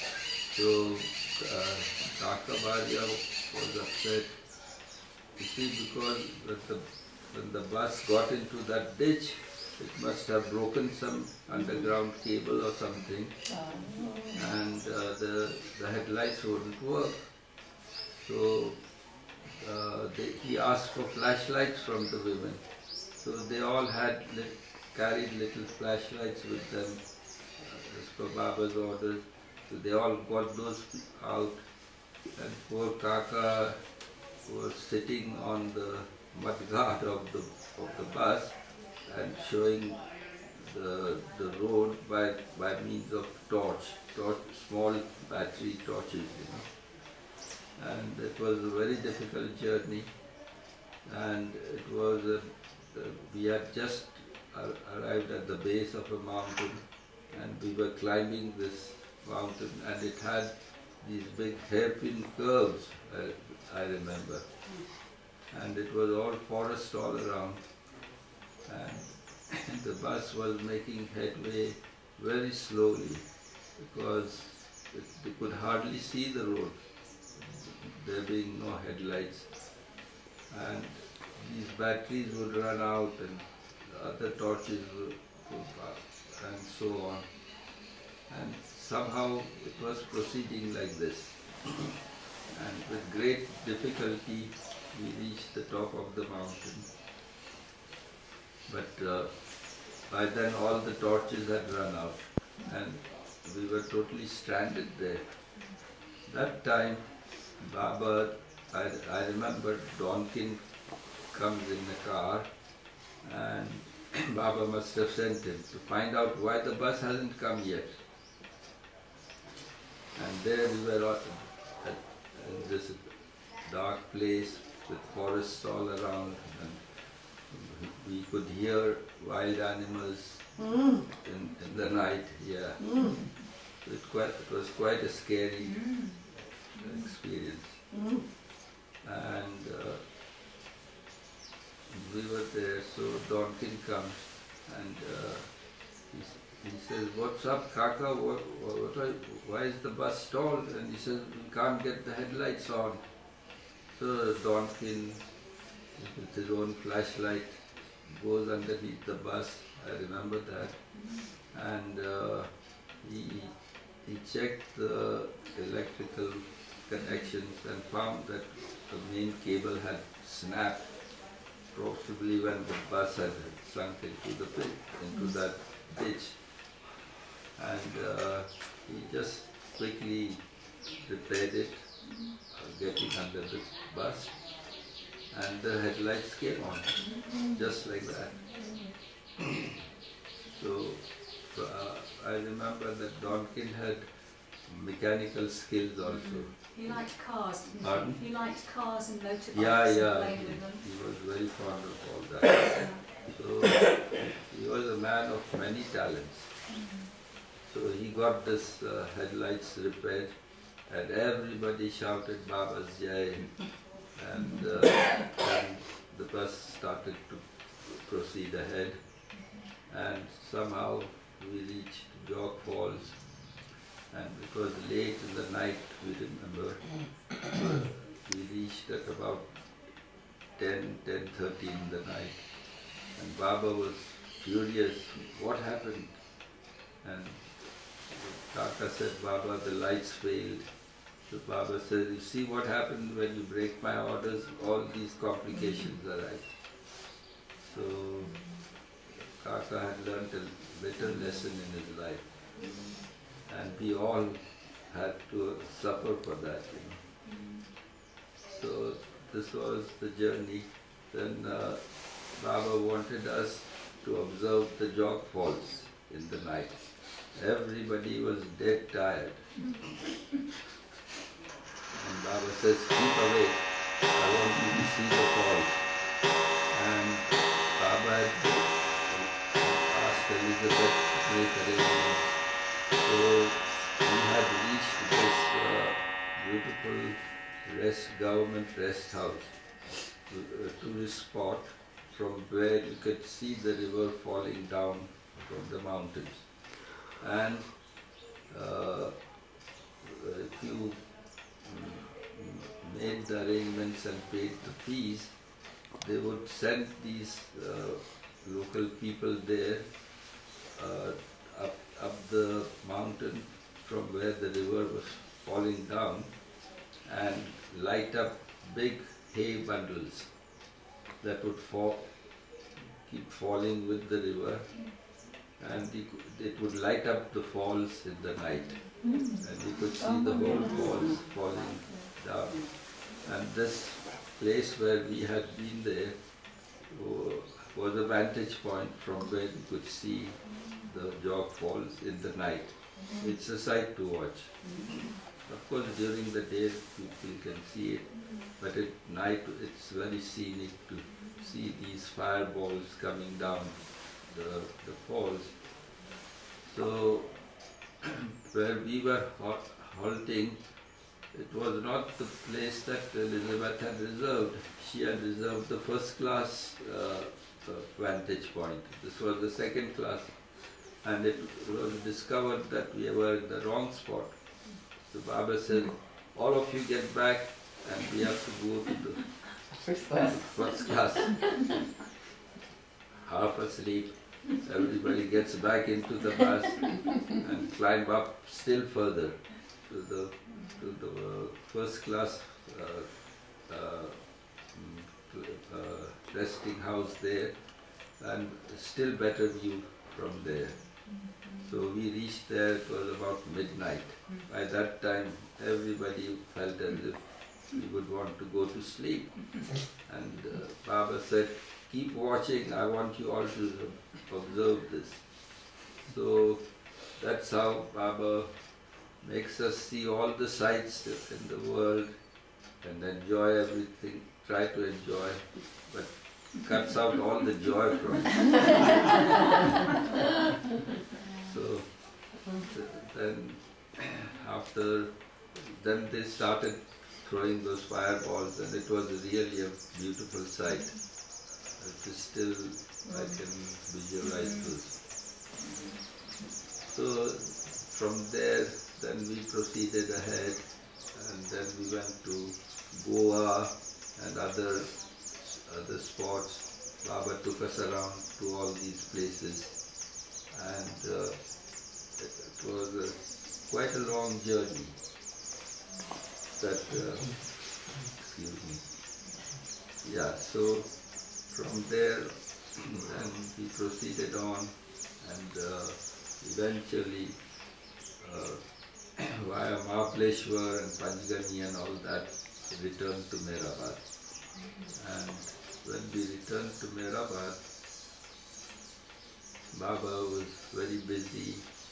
So uh, Kaka Baria was upset. You see, because when the, when the bus got into that ditch, it must have broken some underground cable or something, and uh, the, the headlights wouldn't work. So uh, they, he asked for flashlights from the women. So they all had lit, carried little flashlights with them per Baba's orders. So they all got those out. And poor Kaka was sitting on the mudguard of the of the bus and showing the the road by by means of torch, torch small battery torches, you know. And it was a very difficult journey. And it was a, we had just arrived at the base of a mountain and we were climbing this mountain and it had these big hairpin curves, I, I remember. And it was all forest all around. And the bus was making headway very slowly because it, they could hardly see the road, there being no headlights. And these batteries would run out and other torches would, would and so on. And somehow it was proceeding like this. And with great difficulty we reached the top of the mountain. But uh, by then all the torches had run out and we were totally stranded there. That time Baba, I, I remember Donkin comes in the car and Baba must have sent him to find out why the bus hasn't come yet. And there we were at, in this dark place with forests all around and we could hear wild animals Mm. in, in the night, yeah. Mm. It, quite, it was quite a scary experience. Mm. And we were there, so Donkin comes and uh, he, he says, what's up Kaka, what, what are, why is the bus stalled? And he says, we can't get the headlights on. So Donkin, with his own flashlight, goes underneath the bus, I remember that. And uh, he, he checked the electrical connections and found that the main cable had snapped, possibly when the bus had sunk into the pit, into that ditch. And uh, he just quickly repaired it, uh, getting under the bus, and the headlights came on, just like that. So uh, I remember that Donkin had mechanical skills also. He liked cars, didn't Pardon? he? He liked cars and motorbikes Yeah, and yeah, playing he, with them. he was very fond of all that. So he was a man of many talents. So he got this uh, headlights repaired and everybody shouted Baba's Jai and, uh, and the bus started to proceed ahead and somehow we reached Jog Falls and was late in the night, we remember. We reached at about 10, 10.30 in the night and Baba was furious, what happened? And Kaka said, Baba, the lights failed. So Baba said, you see what happened when you break my orders? All these complications arise. So Kaka had learnt a little lesson in his life. And we all had to suffer for that, you know. So this was the journey. Then uh, Baba wanted us to observe the jog falls in the night. Everybody was dead tired. And Baba says, keep awake. I want you to see the falls. And Baba had asked Elizabeth to make arrangements. beautiful rest government rest house tourist uh, spot from where you could see the river falling down from the mountains. And uh, if you made the arrangements and paid the fees, they would send these uh, local people there uh, up, up the mountain from where the river was falling down and light up big hay bundles that would fall, keep falling with the river and it would light up the falls in the night mm. and you could see the whole falls falling down. And this place where we had been there oh, was a vantage point from where you could see the Jog Falls in the night. It's a sight to watch. Of course, during the day people can see it, but at night it's very scenic to see these fireballs coming down the, the falls. So, where we were halting, it was not the place that Elizabeth had reserved. She had reserved the first class uh, uh, vantage point. This was the second class. And it was discovered that we were in the wrong spot. So Baba said, all of you get back and we have to go to the First class. first class. Half asleep, everybody gets back into the bus and climb up still further to the to the first class uh, uh, mm, uh, resting house there, and still better view from there. So we reached there. It was about midnight. By that time, everybody felt as if we would want to go to sleep. And uh, Baba said, keep watching, I want you all to observe this. So that's how Baba makes us see all the sights in the world and enjoy everything, try to enjoy, but cuts out all the joy from so then after, then they started throwing those fireballs and it was really a beautiful sight. It is still, I can visualize those. So from there, then we proceeded ahead and then we went to Goa and other, other spots. Baba took us around to all these places and uh, it, was quite a long journey that, uh, excuse me. Yeah, so from there, then we proceeded on and uh, eventually uh, via Mahabaleshwar and Panchgani and all that returned to Meherabad. And when we returned to Meherabad, Baba was very busy.